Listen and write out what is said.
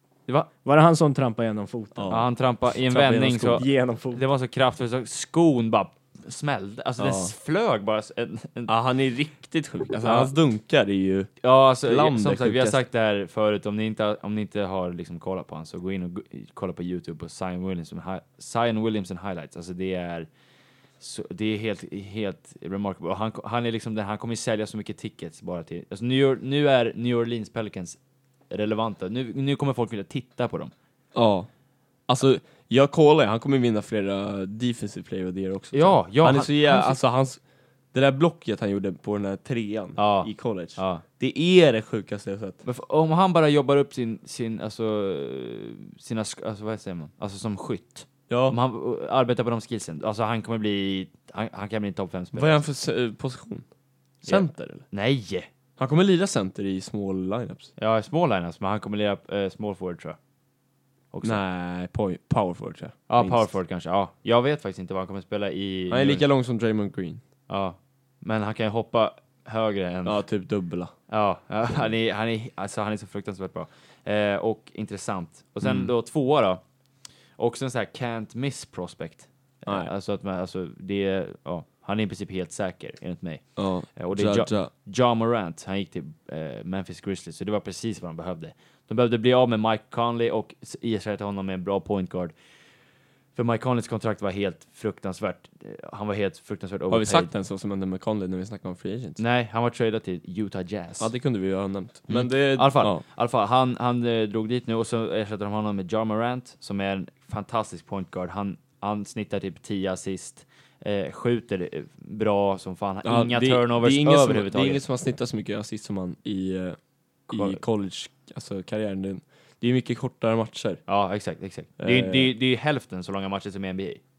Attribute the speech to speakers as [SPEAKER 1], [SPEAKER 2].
[SPEAKER 1] det var,
[SPEAKER 2] Var det han som trampade genom foten?
[SPEAKER 1] ja.
[SPEAKER 3] Ja.
[SPEAKER 1] han trampade i en
[SPEAKER 3] Trampade
[SPEAKER 1] vändning
[SPEAKER 3] genom
[SPEAKER 1] så...
[SPEAKER 2] Genom foten.
[SPEAKER 1] Det var så kraftfullt så skon bara smällde. Alltså den
[SPEAKER 3] Ja.
[SPEAKER 1] flög bara. s- En, en,
[SPEAKER 3] Ja, han är riktigt sjuk. Alltså,
[SPEAKER 1] Ja.
[SPEAKER 3] Hans dunkar är ju...
[SPEAKER 1] ja, alltså,
[SPEAKER 3] Land är
[SPEAKER 1] som sagt, vi har
[SPEAKER 3] sjukast.
[SPEAKER 1] sagt det här förut. Om ni inte, om ni inte har liksom kollat på honom så gå in och gu- kolla på Youtube på Zion Williamson, hi, Zion Williamson highlights. Alltså det är... Så, det är helt, helt remarkable. Och han, han, är liksom den, han kommer ju sälja så mycket tickets bara till... Alltså New York, nu är New Orleans Pelicans relevanta. Nu, nu kommer folk vilja titta på dem.
[SPEAKER 3] Ja. Alltså, jag kollar, han kommer vinna flera defensive player och det också.
[SPEAKER 1] Ja, ja,
[SPEAKER 3] han är
[SPEAKER 1] han-
[SPEAKER 3] så jävla,
[SPEAKER 1] han-
[SPEAKER 3] alltså hans, det där blocket han gjorde på den där trean
[SPEAKER 1] Ja.
[SPEAKER 3] i college.
[SPEAKER 1] Ja.
[SPEAKER 3] Det är det sjukaste jag sett.
[SPEAKER 1] Men f- om han bara jobbar upp sin, sin alltså, eh, sina, sk- alltså vad säger man, alltså som skytt. Om
[SPEAKER 3] Ja.
[SPEAKER 1] han eh, arbetar på de skillsen, alltså han kommer bli, han, han kan bli en topp 5-spelare.
[SPEAKER 3] Vad är han för se- eh, position? Center eller?
[SPEAKER 1] Nej!
[SPEAKER 3] Han kommer lira center i small lineups.
[SPEAKER 1] Ja, small liners, men han kommer lira eh, small forward tror jag. Också.
[SPEAKER 3] Nej, poj- power forward tror jag.
[SPEAKER 1] Ja,
[SPEAKER 3] Minst.
[SPEAKER 1] power forward kanske. Ja, jag vet faktiskt inte vad han kommer spela i...
[SPEAKER 3] Han är lika lång som Draymond Green.
[SPEAKER 1] Ja, men han kan ju hoppa högre än...
[SPEAKER 3] Ja, typ dubbla.
[SPEAKER 1] Ja, ja, han, är, han, är, alltså, han är så fruktansvärt bra. Eh, och intressant. Och sen då tvåa då. Också en sån här can't miss prospect. Eh,
[SPEAKER 3] Nej.
[SPEAKER 1] Alltså att man, alltså det är, ja, han är i princip helt säker enligt mig.
[SPEAKER 3] Ja.
[SPEAKER 1] Eh, och det är
[SPEAKER 3] Ja,
[SPEAKER 1] ja,
[SPEAKER 3] ja.
[SPEAKER 1] ja. Morant, han gick till eh, Memphis Grizzlies, så det var precis vad de behövde. De behövde bli av med Mike Conley och s- ersätta honom med en bra point guard. För Mike Conleys kontrakt var helt fruktansvärt. Eh, Han var helt fruktansvärt
[SPEAKER 3] Har vi
[SPEAKER 1] overpaid.
[SPEAKER 3] sagt den så som hände med Conley när vi snackade om free agents?
[SPEAKER 1] Nej, han var tradad till Utah Jazz.
[SPEAKER 3] Ja, det kunde vi ju ha nämnt. Men
[SPEAKER 1] Mm. I
[SPEAKER 3] det...
[SPEAKER 1] alla fall,
[SPEAKER 3] Ja.
[SPEAKER 1] i alla fall han, han eh, drog dit nu och så ersätter de honom med Ja Morant som är en fantastisk point guard. Han, han snittar typ 10 assist, eh, skjuter eh, bra som fan,
[SPEAKER 3] Ja,
[SPEAKER 1] inga
[SPEAKER 3] det-
[SPEAKER 1] turnovers
[SPEAKER 3] det är ingen som-
[SPEAKER 1] överhuvudtaget.
[SPEAKER 3] Det är ingen som har snittat så mycket assist som han i, eh, i
[SPEAKER 1] College.
[SPEAKER 3] college, alltså karriären. Det- Det är mycket kortare matcher.
[SPEAKER 1] Ja, exakt, exakt. Det är,
[SPEAKER 3] Eh.
[SPEAKER 1] det, är, det är hälften så långa matcher som i NBA.